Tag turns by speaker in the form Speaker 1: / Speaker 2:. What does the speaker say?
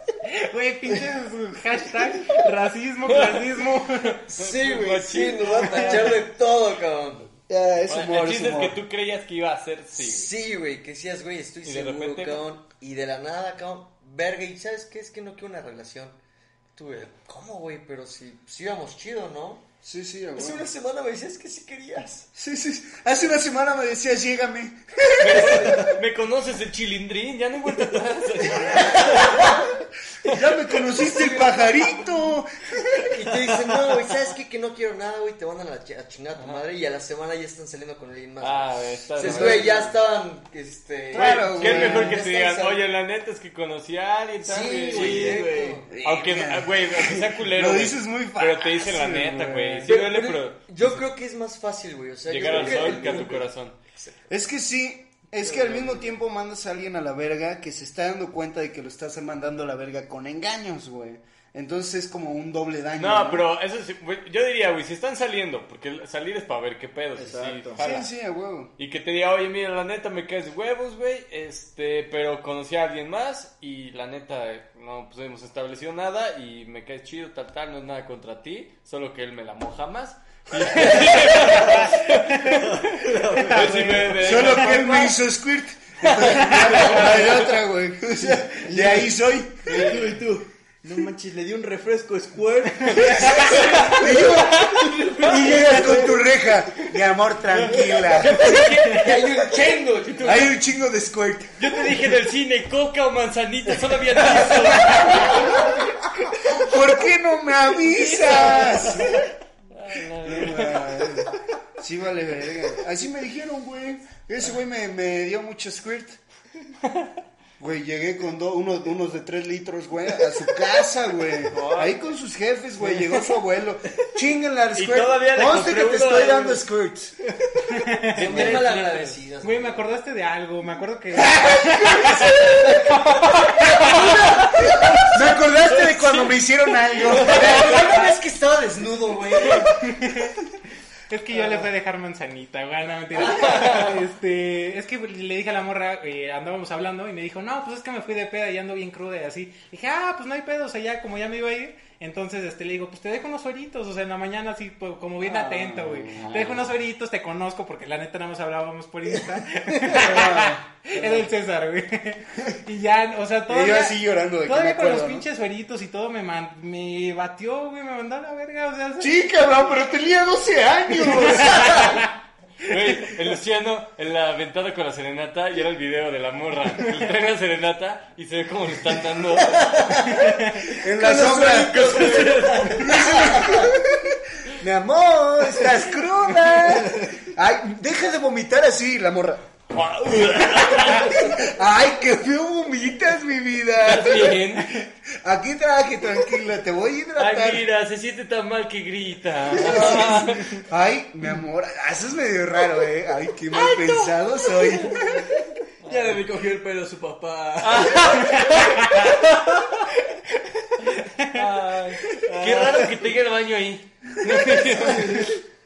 Speaker 1: Güey, pinches hashtag racismo, clasismo.
Speaker 2: "Pues,
Speaker 3: Sí, güey,
Speaker 4: Machín.
Speaker 3: sí, nos va a tachar de todo, cabrón.
Speaker 2: Ya, es
Speaker 4: el
Speaker 2: humor, es
Speaker 4: chiste es que
Speaker 2: humor.
Speaker 4: tú creías que iba a ser sí.
Speaker 3: Sí, güey, que seas, güey, estoy
Speaker 4: Y de
Speaker 3: seguro,
Speaker 4: repente-
Speaker 3: cabrón. Y de la nada, cabrón, verga, ¿y sabes qué? Es que no quiero una relación. Tuve, ¿cómo, güey? Pero si, si íbamos chido, ¿no?
Speaker 2: Sí, sí, a
Speaker 3: Hace
Speaker 2: huevo.
Speaker 3: una semana me decías que sí querías.
Speaker 2: Sí, sí. Hace una semana me decías, llégame.
Speaker 4: ¿Me conoces el chilindrín? Ya no hay vuelta atrás.
Speaker 2: Ya me conociste el pajarito.
Speaker 3: Y te dicen, no, güey, ¿sabes qué? Que no quiero nada, güey. Te mandan a, la chi- a chingar a tu madre y a la semana ya están saliendo con alguien más.
Speaker 4: Ah, güey, está
Speaker 3: güey.
Speaker 4: de
Speaker 3: Dices, güey,
Speaker 4: verdad.
Speaker 3: ya estaban, este...
Speaker 2: Claro,
Speaker 4: ¿Qué
Speaker 2: güey.
Speaker 4: es mejor que te
Speaker 3: Ya estás
Speaker 4: digan?
Speaker 3: al-
Speaker 4: Oye, la neta es que conocí a alguien,
Speaker 3: Sí,
Speaker 4: tal,
Speaker 3: güey,
Speaker 4: Sí,
Speaker 3: directo.
Speaker 4: Aunque, ah, güey, aunque sea culero.
Speaker 2: Lo
Speaker 4: güey,
Speaker 2: dices muy fácil.
Speaker 4: Pero te dicen la neta, güey. Sí
Speaker 3: Pero-
Speaker 4: duele,
Speaker 3: pero
Speaker 4: pero.
Speaker 3: Yo creo que es más fácil, güey. O sea, yo
Speaker 4: Llegar al
Speaker 3: creo que-
Speaker 4: sol que a tu corazón.
Speaker 2: Es que sí. Es que al mismo tiempo mandas a alguien a la verga que se está dando cuenta de que lo estás mandando a la verga con engaños, güey. Entonces es como un doble daño.
Speaker 4: No, pero eso sí, güey, yo diría, güey, si están saliendo, porque salir es para ver qué pedo. si sí,
Speaker 5: Exacto.
Speaker 4: jala.
Speaker 2: Sí, sí, a huevo.
Speaker 4: Y que te diga, oye, mira, la neta me caes huevos, güey, este, pero conocí a alguien más y la neta eh, no pues, hemos establecido nada y me caes chido, tal, tal, no es nada contra ti, solo que él me la moja más. Pues sí me- me-
Speaker 2: Solo que él me hizo squirt. Entonces, ya no hay otra, güey. O sea, de ahí soy.
Speaker 5: Y tú, y tú. No manches, le di un refresco Squirt.
Speaker 2: Y llegas con tu reja. Mi amor, tranquila.
Speaker 3: Hay un chingo, y tú-
Speaker 2: Hay un chingo de squirt.
Speaker 4: Yo te dije del cine, coca o manzanita, solo había eso.
Speaker 2: ¿Por qué no me avisas? Sí, vale, verga. Así me dijeron, güey. Ese güey me, me dio mucho squirt. Güey, llegué con do- unos, unos de tres litros, güey, a su casa, güey. Ahí con sus jefes, güey. Llegó su abuelo. Chinguen la squirt.
Speaker 4: todavía le
Speaker 2: Conste que
Speaker 4: compré
Speaker 2: te
Speaker 4: uno,
Speaker 2: estoy
Speaker 4: eh.
Speaker 2: dando squirt.
Speaker 3: Son bien malagradecidas.
Speaker 1: Güey, me acordaste de algo, me acuerdo que...
Speaker 2: ¿Me acordaste de cuando me hicieron algo?
Speaker 3: Una vez que estaba desnudo, güey.
Speaker 1: Es que yo le fui a dejar manzanita, güey, no mentira. Este, es que le dije a la morra, eh, andábamos hablando y me dijo, no, pues es que me fui de peda y ando bien cruda y así. Dije, ah, pues no hay pedo, o sea, ya como ya me iba a ir, entonces este, le digo, pues te dejo unos horitos, o sea, en la mañana así, po- como bien atento, güey.
Speaker 2: Ah.
Speaker 1: Te dejo unos horitos, te conozco porque la neta nada más hablábamos por Insta. Era el César, güey. Y ya, o sea, todo.
Speaker 2: Y yo así llorando de que me
Speaker 1: Todavía con
Speaker 2: acuerdo,
Speaker 1: los
Speaker 2: ¿no?
Speaker 1: pinches horitos y todo me, man- me batió, güey, me mandó a la verga, o sea.
Speaker 2: Sí, cabrón, pero tenía 12 años.
Speaker 4: Güey, el Luciano en la ventana con la serenata y era el video de la morra. Le traen la serenata y se ve como le están dando.
Speaker 2: En la sombra. Mi amor, estás cruda. Ay, deja de vomitar así, la morra. Ay, qué feo vomitas, mi vida.
Speaker 4: ¿Estás bien?
Speaker 2: Aquí traje, tranquila, te voy a
Speaker 4: Ay,
Speaker 2: hidratar.
Speaker 4: mira, se siente tan mal que grita.
Speaker 2: Ay, mi amor, eso es medio raro, eh. Ay, qué mal pensado soy.
Speaker 5: Ya le recogió el pelo a su papá.
Speaker 4: Qué raro que tenga el baño ahí.